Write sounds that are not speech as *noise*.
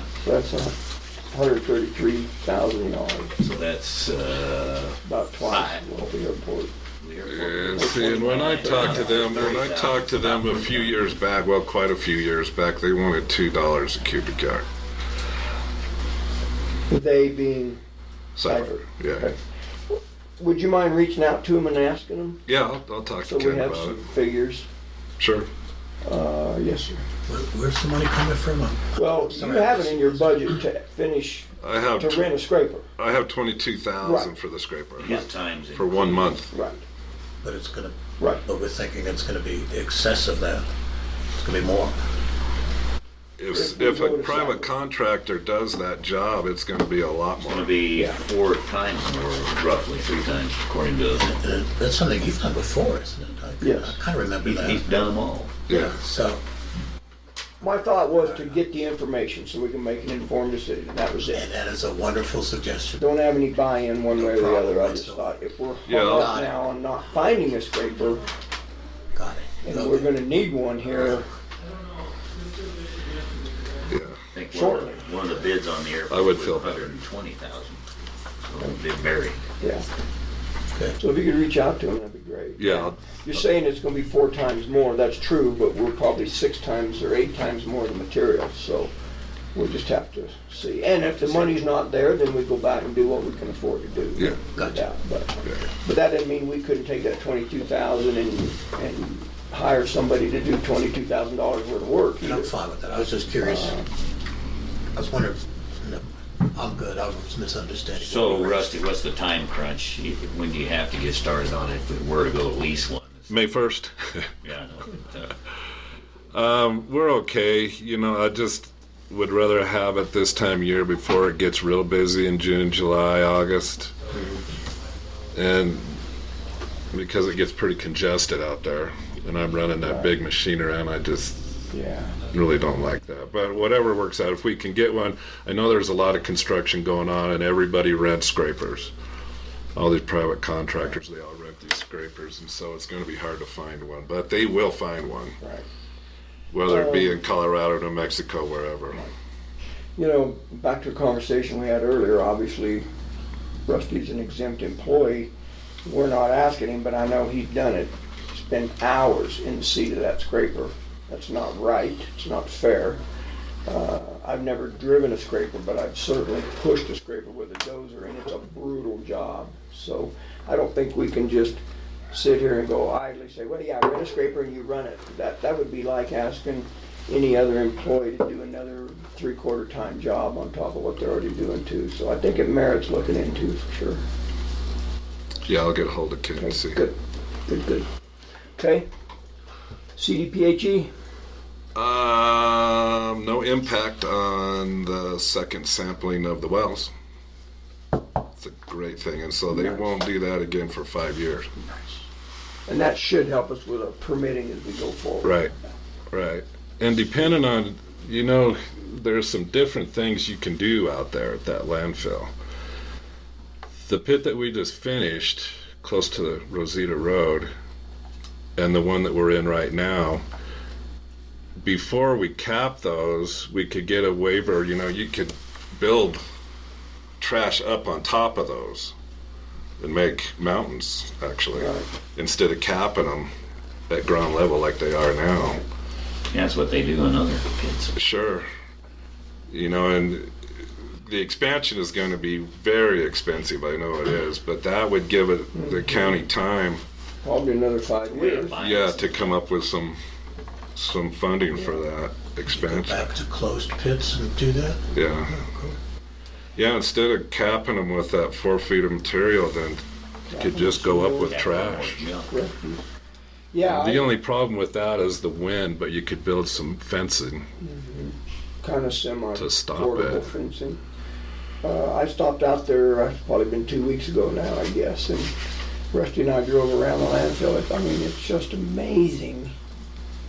so that's $133,000, So that's uh, about twice what the airport. the airport. Yeah, see, and when I talked to them, when I talked to them a few years back, well, quite a few years back, they wanted two dollars a cubic yard. They being, Cypher, yeah, Okay. would you mind reaching out to them and asking them? yeah. I'll, I'll talk So we to Ken have about it. some figures. Sure. Uh, yes, sir. Where, where's the money coming from? Well, you have it in your budget to finish, I have to tw- rent a scraper. I have twenty two thousand Right. for the scraper His times it. for one month. Right, But it's gonna, right. but we're thinking it's gonna be excess of that. It's gonna be more. If If we if go to a Cypher. private contractor does that job, it's going to be a lot It's going more. to be four times more, roughly three times, according to us. Uh, That's something you've done before, isn't it? I- Yes. I kinda remember He's, he's that. done them all. Yeah. So, My thought was to get the information so we can make an informed decision. That was and it. that is a wonderful suggestion. Don't have any buy-in one way or the other. I just No thought problem. if we're Yeah. hung up now on not finding a scraper, Got it. and we're Okay. gonna need one here, Yeah. I think one of, the- Shortly. one of the bids on the airport I would was feel better. 120,000. So they buried. yeah. Okay. So if you could reach out to them, that'd be great. Yeah. I'll- You're saying it's gonna be four times more, that's true, but we're probably six times or eight times more the material, so we'll just have to see. And if the money's not there, then we go back and do what we can afford to do. Yeah. Gotcha. But, yeah. but that didn't mean we couldn't take that twenty-two thousand and, and hire somebody to do twenty-two thousand dollars worth of work. And I'm fine with that. I was just curious. I was wondering, no, I'm good. I was misunderstanding. So Rusty, what's the time crunch? When do you have to get started on it if we were to go lease one? May first. *laughs* Yeah, I know. uh, We're okay. You know, I just would rather have it this time of year before it gets real busy in June, July, August. And because it gets pretty congested out there and I'm running that big machine around, I just Yeah. really don't like that. But whatever works out, if we can get one, I know there's a lot of construction going on and everybody rents scrapers. All these private contractors, they all rent these scrapers and so it's gonna be hard to find one, but they will find one Right. whether it be in Colorado, New Mexico, wherever. You know, back to a conversation we had earlier, obviously Rusty's an exempt employee. We're not asking him, but I know he's done it. Spend hours in the seat of that scraper. That's not right. It's not fair. Uh, I've never driven a scraper, but I've certainly pushed a scraper with a dozer and it's a brutal job. So I don't think we can just sit here and go idly say, well, yeah, I rent a scraper and you run it. That, that would be like asking any other employee to do another three-quarter time job on top of what they're already doing too. So I think it merits looking into for sure. Yeah, I'll get a hold of Ken and see. Okay, Good, good, good. Okay. CDPHE, Um, no impact on the second sampling of the wells. It's a great thing, and so they Nice. won't do that again for five years. and that should help us with our permitting as we go forward. Right, right. And depending on, you know, there's some different things you can do out there at that landfill. The pit that we just finished, close to the Rosita Road, and the one that we're in right now, before we cap those, we could get a waiver, you know, you could build trash up on top of those and make mountains, actually, Right. instead of capping them at ground level like they are now. That's what they do in other pits. Sure. You know, and the expansion is going to be very expensive. I know it is, but that would give it Mm-hmm. the county time, Probably another five years. yeah, to come up with some some funding for that Go expansion. back to closed pits and do that? Yeah. Yeah, instead of capping them with that four feet of material, then you could just go up with trash. Yeah. Yeah, The I only problem with that is the wind, but you could build some fencing. kind of semi To stop portable it. fencing. Uh, I stopped out there, uh, probably been two weeks ago now, I guess, and Rusty and I drove around the landfill. It- I mean, it's just amazing